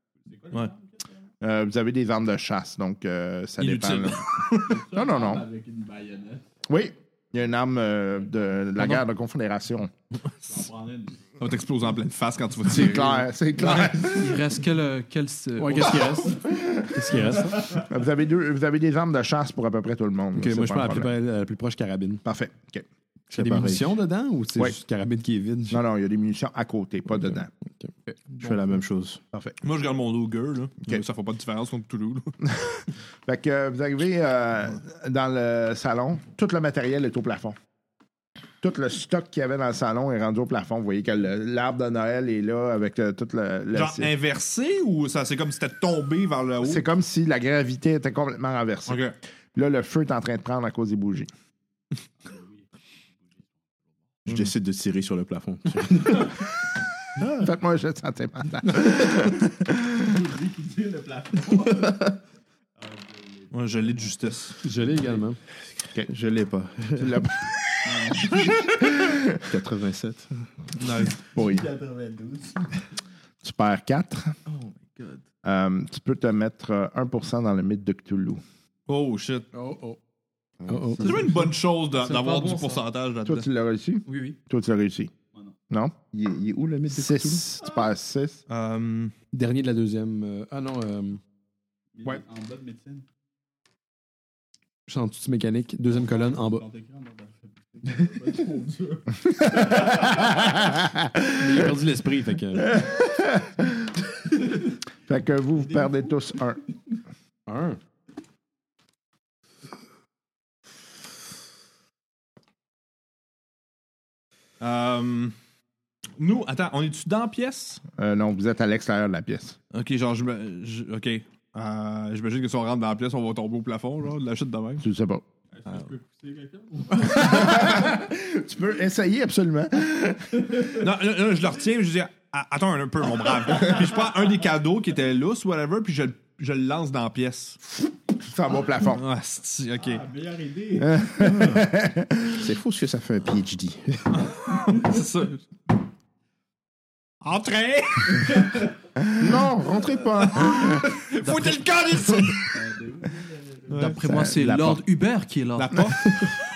C'est quoi Ouais. le nom? Euh, vous avez des armes de chasse, donc euh, ça Inutile. dépend. là. Non, non, non. Avec une baïonnette. Oui, il y a une arme euh, de, Ah de la guerre de Confédération. Je vais en prendre une. On t'explose en pleine face quand tu vas C'est tirer. clair, c'est clair. Il reste quel... euh, quel oh. Ouais, qu'est-ce qui reste? qu'est-ce qui reste? Ok, vous, avez deux, vous avez des armes de chasse pour à peu près tout le monde. là, c'est moi, je pas prends un la plus, problème. belle- la plus proche carabine. Parfait. OK. Il y a des pareil. munitions dedans ou c'est Ouais. juste carabine qui est vide? Non, non, il y a des munitions à côté, pas dedans. Je fais la même chose. Moi, je garde mon Luger, là. Ça fait pas de différence contre Toulouse. Fait que euh, vous arrivez euh, dans le salon, tout le matériel est au plafond. Tout le stock qu'il y avait dans le salon est rendu au plafond. Vous voyez que le- l'arbre de Noël est là avec euh, tout le. le- Genre inversé ou ça, c'est comme si t'étais tombé vers le haut? c'est comme si la gravité était complètement renversée. Ok. Là, le feu est en train de prendre à cause des bougies. Hmm. Je décide de tirer sur le plafond. Faites-moi un jet de santé mentale. Liquider le plafond. Ah, je l'ai. Ouais, je l'ai de justesse. Je l'ai également. je l'ai pas. Tu l'as- 87. Oui. 92. Tu perds 4. Oh my god. tu peux te mettre euh, 1% dans le mythe de Cthulhu. Oh shit. Oh oh. Oh, C'est jamais une bonne chose d'a- C'est d'avoir pas du bon, ça. pourcentage Toi, là-dedans. tu l'as réussi? Oui, oui. Toi, tu l'as réussi. Moi, non. Non? Il, est, il est où le mythe de Cthulhu 6. Tu perds 6. Euh, Dernier de la deuxième. euh, ah non, euh, Mais Ouais. En bas de médecine. je suis en dessous de mécanique. Deuxième colonne en bas. Quand t'écris en bas d'alphabet, c'est trop dur. J'ai perdu l'esprit, fait que. euh, Fait que vous, vous perdez tous 1. Un. euh, nous, attends, on est-tu dans la pièce? Euh, non, vous êtes à l'extérieur de la pièce. Ok, genre, je me. je- Ok. Euh, J'imagine que si on rentre dans la pièce, on va tomber au plafond, genre, de la chute de même. Tu le sais pas. Est-ce que je peux pousser quelqu'un? Tu peux essayer absolument. Non, non, non, je le retiens, je dis, Ah, attends un peu, mon brave. puis je prends un des cadeaux qui était lousse, whatever, puis je, le- je le lance dans la pièce. Ça va au plafond. Ah, c'ti, ok. La meilleure idée. Euh, C'est fou ce que ça fait un PhD. C'est ça. Entrez! Non, rentrez pas. Foutez le camp d'ici! D'après moi, c'est la Lord Hubert qui est là. La porte.